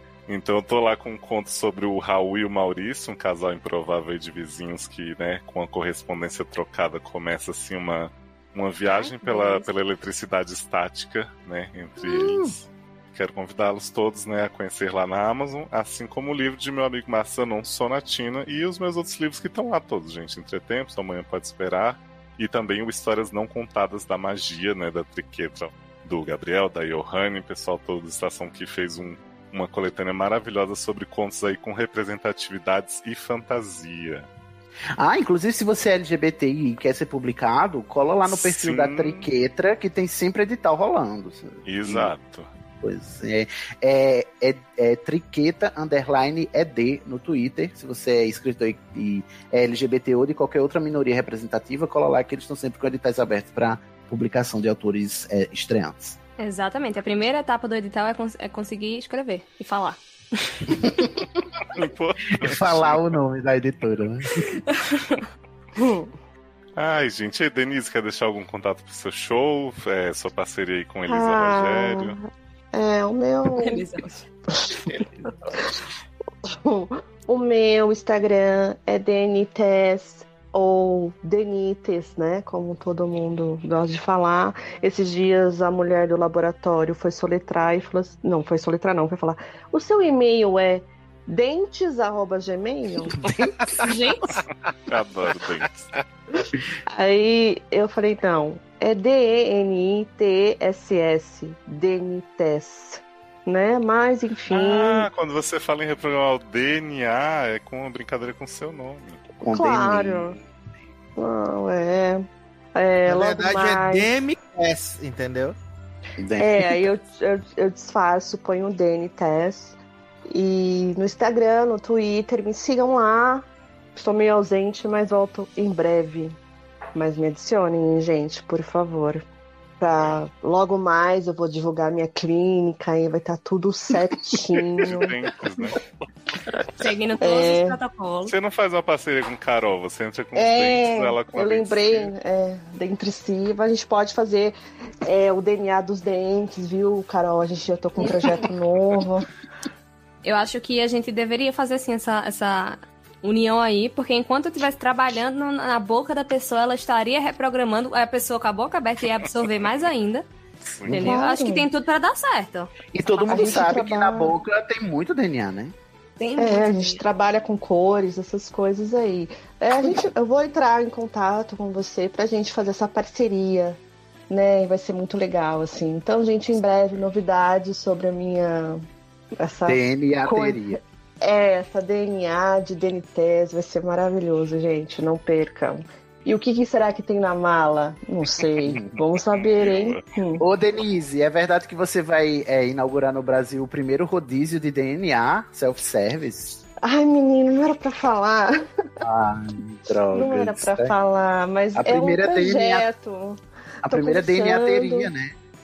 Então eu tô lá com um conto sobre o Raul e o Maurício, um casal improvável de vizinhos que, né, com a correspondência trocada começa assim uma, uma viagem pela, pela eletricidade estática, né, entre eles. Quero convidá-los todos, né, a conhecer lá na Amazon, assim como o livro de meu amigo Marçanon Sonatina e os meus outros livros que estão lá todos, gente. Entretempos, Amanhã Pode Esperar, e também o Histórias Não Contadas da Magia, né, da Triquetra do Gabriel, da Johanne, pessoal todo da estação que fez um uma coletânea maravilhosa sobre contos aí com representatividades e fantasia. Ah, inclusive, se você é LGBTI e quer ser publicado, cola lá no perfil Sim. da Triquetra, que tem sempre edital rolando. Exato. Pois é. É, é, é triqueta underline ED no Twitter. Se você é escritor e- e é LGBT ou de qualquer outra minoria representativa, cola lá que eles estão sempre com editais abertos para publicação de autores é, estreantes. Exatamente. A primeira etapa do edital é, cons- é conseguir escrever e falar. E Hum. falar o nome da editora, né? Ai, gente, e Denise, quer deixar algum contato pro seu show? É, sua parceria aí com Elisa Ah. Rogério? É, o meu. O meu Instagram é Denites ou Denites, né? Como todo mundo gosta de falar. Esses dias a mulher do laboratório foi soletrar e falou assim, não, foi soletrar não, foi falar. O seu e-mail é dentes@gmail? Gente, Adoro dentes. Aí eu falei não, é D E N I T S S, Denites, né? Mas enfim, Ah, quando você fala em reprogramar o DNA, é com uma brincadeira com o seu nome. Com claro. Não, é. É, Na logo verdade mais... é DMS, entendeu? Denise. É, aí eu, eu, eu disfarço, ponho o Dani Tess. E no Instagram, no Twitter, me sigam lá. Estou meio ausente, mas volto em breve. Mas me adicionem, gente, por favor. Pra logo mais eu vou divulgar minha clínica e vai estar tudo De certinho. dentes, né? seguindo todos É. os protocolos. Você não faz uma parceria com Carol, você entra com os É, dentes, ela com a eu lembrei, dentinha. é, dentre si, a gente pode fazer é, o DNA dos dentes, viu, Carol? A gente, eu tô com um projeto novo. Eu acho que a gente deveria fazer assim essa, essa união aí, porque enquanto eu estivesse trabalhando na- na boca da pessoa, ela estaria reprogramando a pessoa com a boca aberta e ia absorver mais ainda. Entendeu? Eu Claro. Acho que tem tudo pra dar certo. E todo A mundo gente sabe que na trabalha- boca tem muito DNA, né? Tem É, a muito gente trabalha com cores, essas coisas aí. É, a gente, eu vou entrar em contato com você pra gente fazer essa parceria, né? E vai ser muito legal, assim. Então, gente, em breve, novidades sobre a minha. Essa, DNA Coisa. teria. é, essa DNA de DNTs vai ser maravilhoso, gente. Não percam. E o que, que será que tem na mala? Não sei. Vamos saber, hein? Ô, Denise, é verdade que você vai é, inaugurar no Brasil o primeiro rodízio de DNA self-service? Ai, menino, não era pra falar. Ah, droga. Não era pra isso é- falar, mas A é um primeira DNA projeto. A Tô primeira DNA conversando. teria, né?